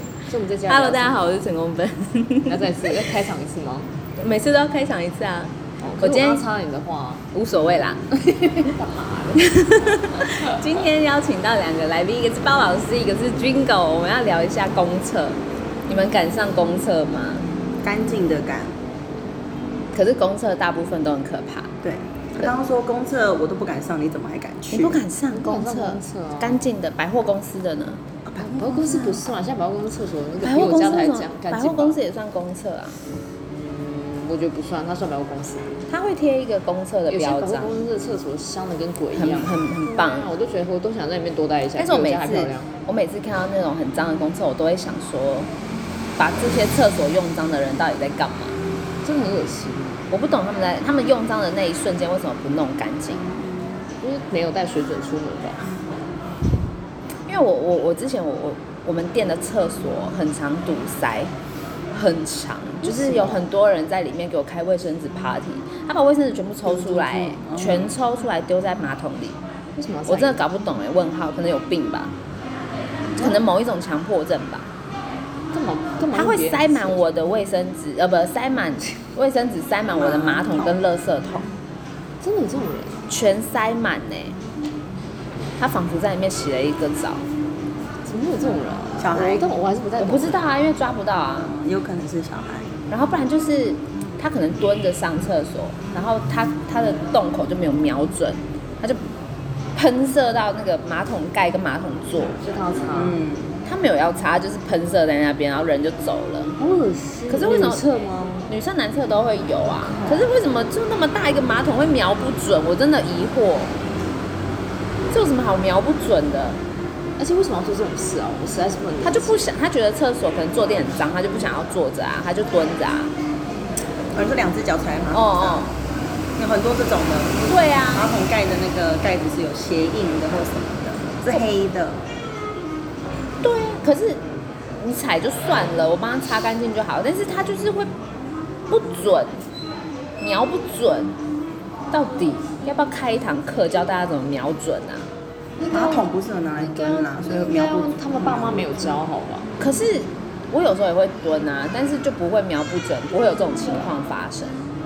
以我们在家。 Hello，大家。好，我是陈 功芬，要再一次，要开场一次吗？ 每次都要开场一次啊，哦我今天可是刚刚插了你的话，无所谓啦。 干嘛的？今天邀请到两个来宾，一个是包老师，一个是 Jingle，我们要聊一下公厕。你们敢上公厕吗？干净的干。可是公厕大部分都很可怕，对，他刚刚说公厕我都不敢上，你怎么还敢去？你不敢上公不敢厕上公厕啊，干净的百货公司的呢？啊？百百货公司不算啊，现在百货公司厕所那百个比货我公家司的还那干种干净吧。百货公司也算公厕啊，嗯，我觉得不算，它算百货公司。它会贴一个公厕的有些百标货章，公司的厕所香的跟鬼一很样，很很对棒。啊我都觉得我都想在里面多待一下，但是我比每家还次漂亮。我每次看到那种很脏的公厕，我都会想说，把这些厕所用脏的人到底在干嘛？真的很恶心，我不懂他们在他们用脏的那一瞬间为什么不弄干净？就是没有带水准出门吧？因为我我我之前我我我们店的厕所很常堵塞，很长，就是有很多人在里面给我开卫生纸 party，他把卫生纸全部抽出来，全抽出来丢在马桶里，为什么要我真的在搞不懂哎、问号，可能有病吧？可能某一种强迫症吧？意干嘛干嘛？它会塞满。我的卫生纸，呃，不，塞满卫生纸，塞满我的马桶跟垃圾桶，真的有这种人？全塞满呢、他仿佛在里面洗了一个澡，怎么会有这种人啊？小孩我但我还是不太我懂。不知道啊，因为抓不到啊。有可能是小孩，然后不然就是他可能蹲着上厕所，然后他他的洞口就没有瞄准，他就喷射到那个马桶盖跟马桶座，就看到他，嗯，他没有要擦，就是喷射在那边，然后人就走了。好恶心。可是为什么女厕吗？哦女生男厕都会有啊，可是为什么就那么大一个马桶会瞄不准？我真的疑惑，这有什么好瞄不准的？而且为什么要做这种事啊？我实在是不能理解。他就不想，他觉得厕所可能坐垫很脏，他就不想要坐着啊，他就蹲着啊。而是两只脚踩马哦桶哦上，，有很多这种的，对啊，马桶盖的那个盖子是有鞋印的或什么的，是黑的，对啊。可是你踩就算了，我帮他擦干净就好，但是他就是会不准，瞄不准，到底要不要开一堂课教大家怎么瞄准啊？应该要马桶不适合拿来蹲啦，所以应该瞄要不准。他们爸妈没有教好吧？可是我有时候也会蹲啊，但是就不会瞄不准，不会有这种情况发生。